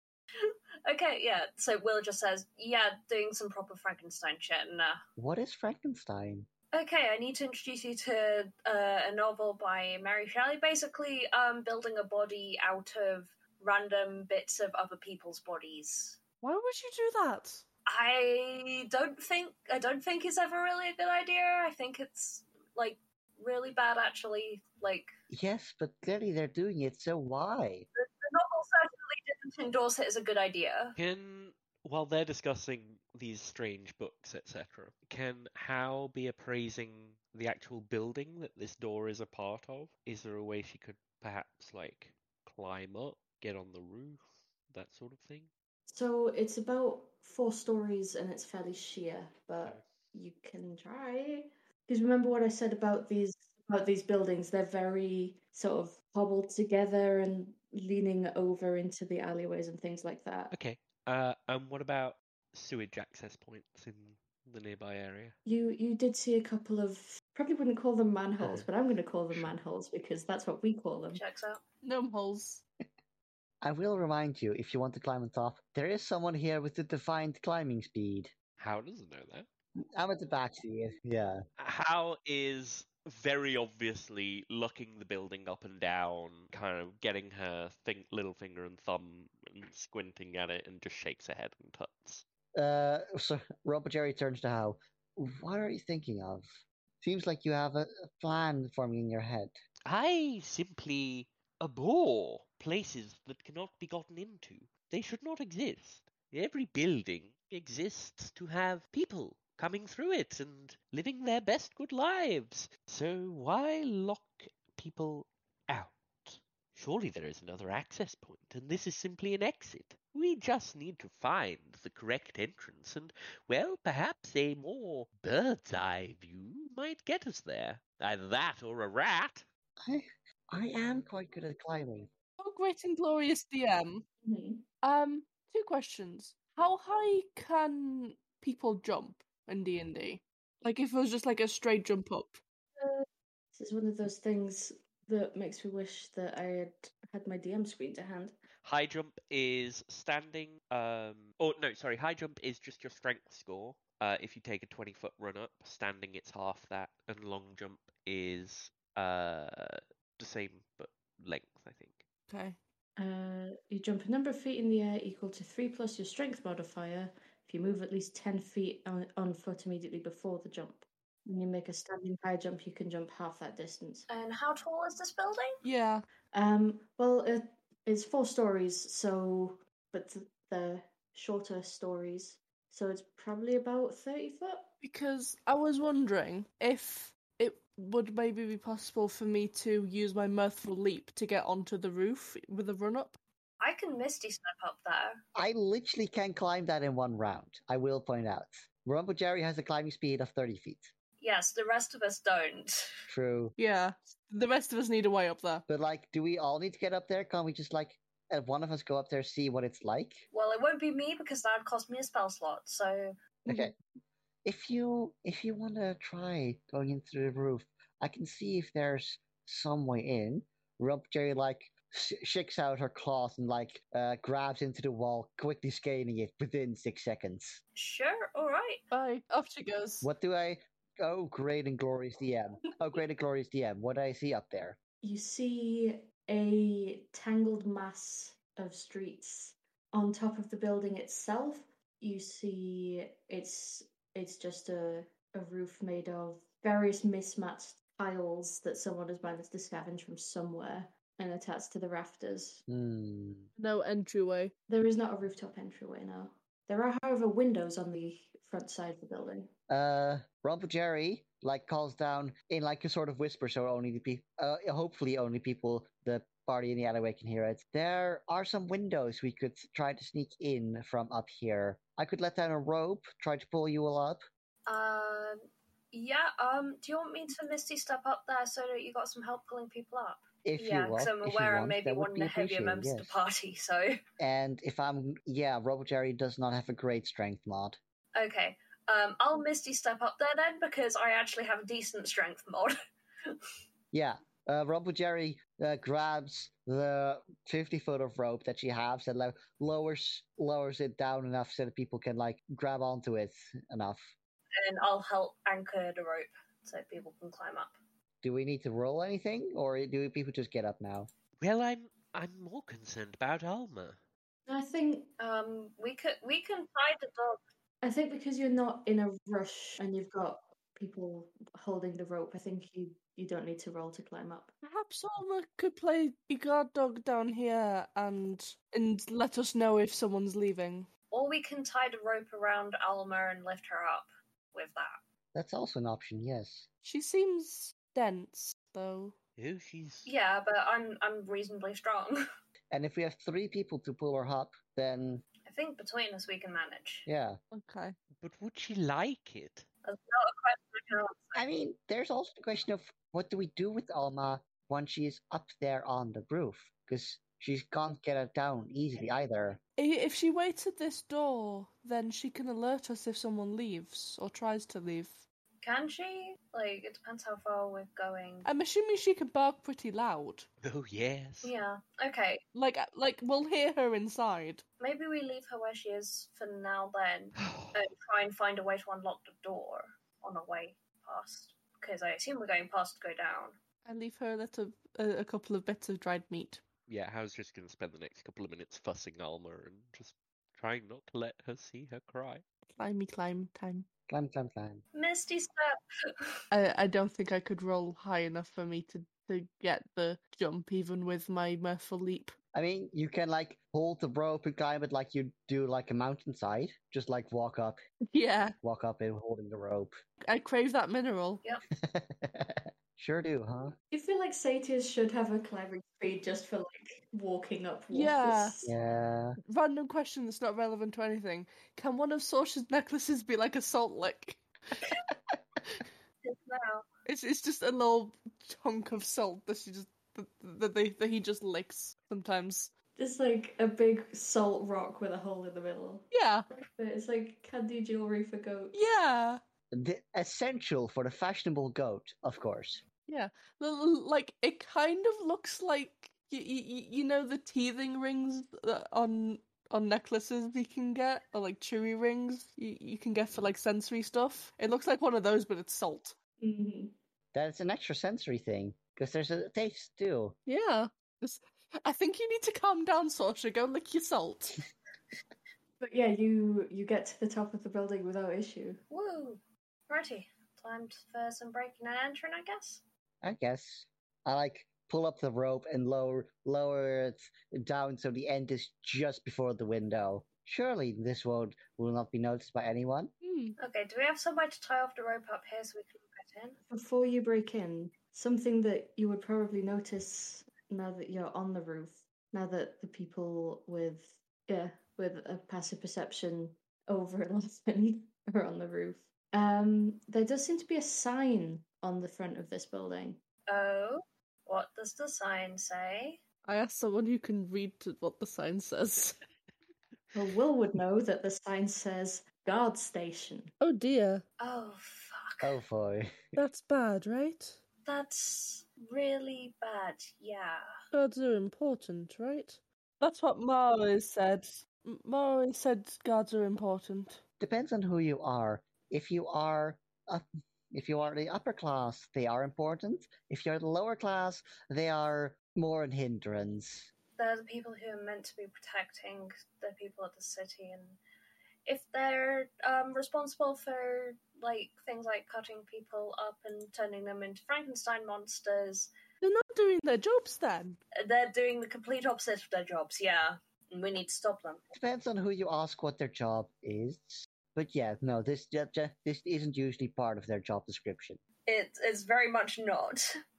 okay yeah so will just says yeah doing some proper frankenstein shit and uh what is Frankenstein? Okay, I need to introduce you to uh, a novel by Mary Shelley, basically um, building a body out of random bits of other people's bodies. Why would you do that? I don't think I don't think it's ever really a good idea. I think it's like really bad, actually. Like Yes, but clearly they're doing it, so why? the novel certainly didn't endorse it as a good idea. Can, while they're discussing these strange books, etc., can Hal be appraising the actual building that this door is a part of? Is there a way she could perhaps, like, climb up get on the roof, that sort of thing. So it's about four stories and it's fairly sheer, but you can try. Because remember what I said about these about these buildings? They're very sort of hobbled together and leaning over into the alleyways and things like that. Okay. Uh, and what about sewage access points in the nearby area? You you did see a couple of probably wouldn't call them manholes, Oh. but I'm going to call them manholes because that's what we call them. Checks out. Gnome holes. I will remind you, if you want to climb on top, there is someone here with the defined climbing speed. How doesn't know that? I'm at the back seat. Yeah. How is very obviously looking the building up and down, kind of getting her thing, little finger and thumb and squinting at it, and just shakes her head and puts. Uh, so Robert Jerry turns to How. What are you thinking of? Seems like you have a a plan forming in your head. I simply abhor places that cannot be gotten into. They should not exist. Every building exists to have people coming through it and living their best good lives. So why lock people out? Surely there is another access point, and this is simply an exit. We just need to find the correct entrance, and, well, perhaps a more bird's eye view might get us there. Either that or a rat. I, I am quite good at climbing. Oh, great and glorious DM. Mhm. Um, two questions. How high can people jump in D and D? Like if it was just like a straight jump up. This is one of those things that makes me wish that I had had my DM screen to hand. High jump is standing. Um, or no, sorry. High jump is just your strength score. Uh, if you take a twenty foot run up, standing it's half that, and long jump is uh the same but length, I think. Okay. Uh, you jump a number of feet in the air equal to three plus your strength modifier if you move at least 10 feet on, on foot immediately before the jump. When you make a standing high jump, you can jump half that distance. And how tall is this building? Yeah. Um, well, it, it's four stories, so but th- they're shorter stories, so it's probably about 30 foot. Because I was wondering if it would maybe be possible for me to use my mirthful leap to get onto the roof with a run up. I can Misty Step up there. I literally can climb that in one round. I will point out. Rumble Jerry has a climbing speed of 30 feet. Yes, the rest of us don't. True. Yeah. The rest of us need a way up there. But like, do we all need to get up there? Can't we just like, uh, one of us go up there, see what it's like? Well, it won't be me because that would cost me a spell slot. So Okay. If you if you want to try going in through the roof, I can see if there's some way in. Rump Jerry like sh- shakes out her claws and like uh, grabs into the wall, quickly scaling it within six seconds. sure, all right. Bye. Off she goes. What do I? Oh, great and glorious DM. Oh, great and glorious DM. What do I see up there? You see a tangled mass of streets on top of the building itself. You see it's it's just a a roof made of various mismatched tiles that someone has managed to scavenge from somewhere and attached to the rafters. Hmm. No entryway. There is not a rooftop entryway now. There are, however, windows on the front side of the building. Uh, Rump Jerry like calls down in like a sort of whisper, so only the people, uh, hopefully only people the party in the alleyway can hear it. There are some windows we could try to sneak in from up here. I could let down a rope, try to pull you all up. Um, yeah. Um, do you want me to Misty Step up there so that you got some help pulling people up? If yeah, you want, because I'm if you aware I'm want, maybe that would one of be the heavier appreciated, members of yes. the party. So And if I'm, yeah, Robert Jerry does not have a great strength mod. okay. Um, I'll Misty Step up there then because I actually have a decent strength mod. Yeah. Uh, Rumble Jerry uh, grabs the 50 foot of rope that she has and like, lowers lowers it down enough so that people can like grab onto it enough. and I'll help anchor the rope so people can climb up. Do we need to roll anything or do people just get up now? Well, I'm I'm more concerned about Alma. I think Um, we could we can tie the dog. I think because you're not in a rush and you've got people holding the rope, I think you you don't need to roll to climb up. Perhaps Alma could play the guard dog down here and and let us know if someone's leaving. Or we can tie the rope around Alma and lift her up with that. That's also an option, yes. She seems dense though. Oh, she's Yeah, but I'm I'm reasonably strong. And if we have three people to pull her up, then I think between us we can manage. yeah. Okay. But would she like it? That's not a question I can answer. I mean, there's also the question of what do we do with Alma once she's up there on the roof? Because she can't get her down easily either. I- If she waits at this door, then she can alert us if someone leaves or tries to leave. Can she? Like, it depends how far we're going. I'm assuming she can bark pretty loud. Oh yes. Yeah. Okay. Like, uh, like we'll hear her inside. Maybe we leave her where she is for now then, and try and find a way to unlock the door on our way past. Because I assume we're going past to go down. I leave her a little, a, a couple of bits of dried meat. yeah, How's just going to spend the next couple of minutes fussing Alma and just trying not to let her see her cry. Climby climb time. Clam, clam, clam. Misty step. I, I don't think I could roll high enough for me to, to get the jump, even with my mirthful leap. I mean, you can like hold the rope and climb it like you do like a mountainside. Just like walk up, Yeah, walk up and holding the rope. I crave that mineral. sure do, huh? You feel like satyrs should have a climbing speed just for like walking up walls. Yeah. Yeah. Random question that's not relevant to anything. Can one of Sorsha's necklaces be like a salt lick? now. It's it's just a little chunk of salt that she just that, that they that he just licks sometimes. Just like a big salt rock with a hole in the middle. Yeah, But it's like candy jewelry for goats. yeah, The essential for the fashionable goat, of course. L- l- like it kind of looks like you you, you know the teething rings that on on necklaces you can get or like chewy rings you, you can get for like sensory stuff. It looks like one of those, but it's salt. Mm-hmm. That's an extra sensory thing because there's a taste too. Yeah, This- I think you need to calm down, Sorsha. Go lick your salt. But yeah, you you get to the top of the building without issue. Woo! Righty. Time for some breaking and entering, I guess. I guess. I like pull up the rope and lower lower it down so the end is just before the window. Surely this won't will not be noticed by anyone. Hmm. Okay, do we have somewhere to tie off the rope up here so we can get in? Before you break in, something that you would probably notice now that you're on the roof, now that the people with yeah with a passive perception over eleven are on the roof, um, there does seem to be a sign on the front of this building. Oh, what does the sign say? I asked someone who can read to what the sign says. Well, Will would know that the sign says guard station. Oh dear, Oh, fuck. Oh boy. that's bad, right? That's really bad, yeah. Guards are important, right? That's what Ma always said. M- Ma always said guards are important. Depends on who you are. If you are up, if you are the upper class, they are important. If you're the lower class, they are more an hindrance. They're the people who are meant to be protecting the people of the city, and if they're um, responsible for like things like cutting people up and turning them into Frankenstein monsters, They're not doing their jobs then. they're doing the complete opposite of their jobs, yeah. And we need to stop them. Depends on who you ask what their job is. But yeah, no, this ju- ju- this isn't usually part of their job description. It is very much not.